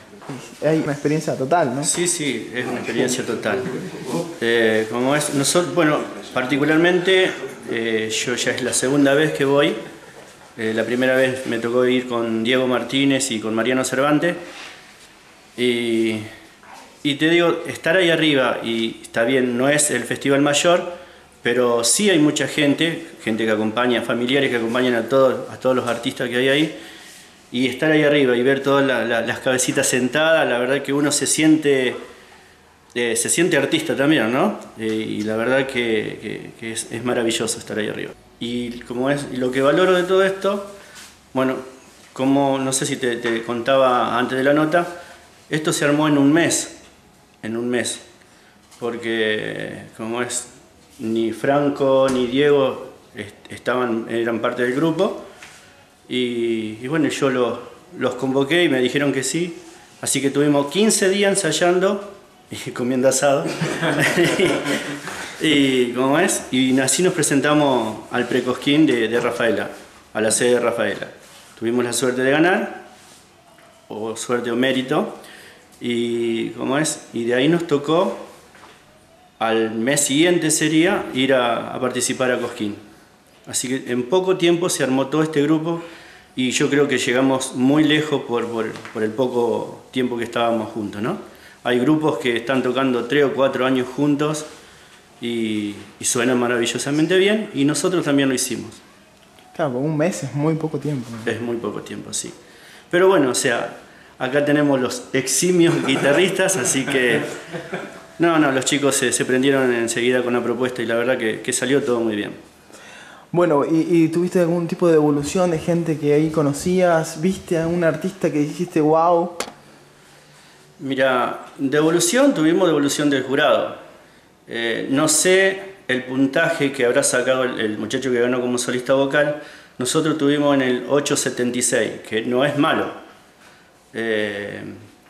hay una experiencia total, ¿no? Sí, sí, es una experiencia total. Eh, como es, nosotros, bueno, particularmente eh, yo ya es la segunda vez que voy. Eh, la primera vez me tocó ir con Diego Martínez y con Mariano Cervantes. Y, y te digo, estar ahí arriba, y está bien, no es el festival mayor, pero sí hay mucha gente, gente que acompaña, familiares que acompañan a todos, a todos los artistas que hay ahí. Y estar ahí arriba y ver todas la- la- las cabecitas sentadas, la verdad que uno se siente, eh, se siente artista también, ¿no? Eh, y la verdad que, es, maravilloso estar ahí arriba. Y como es, lo que valoro de todo esto, bueno, como no sé si te contaba antes de la nota, esto se armó en un mes, en un mes, porque como es, ni Franco ni Diego est- estaban, eran parte del grupo, y, y bueno, yo lo- los convoqué y me dijeron que sí. Así que tuvimos 15 días ensayando y comiendo asado. y como es, y así nos presentamos al precosquín de, de Rafaela, a la sede de Rafaela. Tuvimos la suerte de ganar, o suerte o mérito, y como es, y de ahí nos tocó al mes siguiente sería ir a, a participar a Cosquín. Así que en poco tiempo se armó todo este grupo y yo creo que llegamos muy lejos por, por, el poco tiempo que estábamos juntos, ¿no? Hay grupos que están tocando tres o cuatro años juntos y, y suenan maravillosamente bien y nosotros también lo hicimos. Claro, un mes es muy poco tiempo. Es muy poco tiempo, sí. Pero bueno, o sea, acá tenemos los eximios guitarristas, así que... No, no, los chicos se, prendieron enseguida con la propuesta y la verdad que, que salió todo muy bien. Bueno, ¿y, tuviste algún tipo de evolución de gente que ahí conocías? ¿Viste a un artista que dijiste wow? Mira, de evolución tuvimos devolución del jurado. Eh, no sé el puntaje que habrá sacado el, muchacho que ganó como solista vocal. Nosotros tuvimos en el 876, que no es malo. Eh,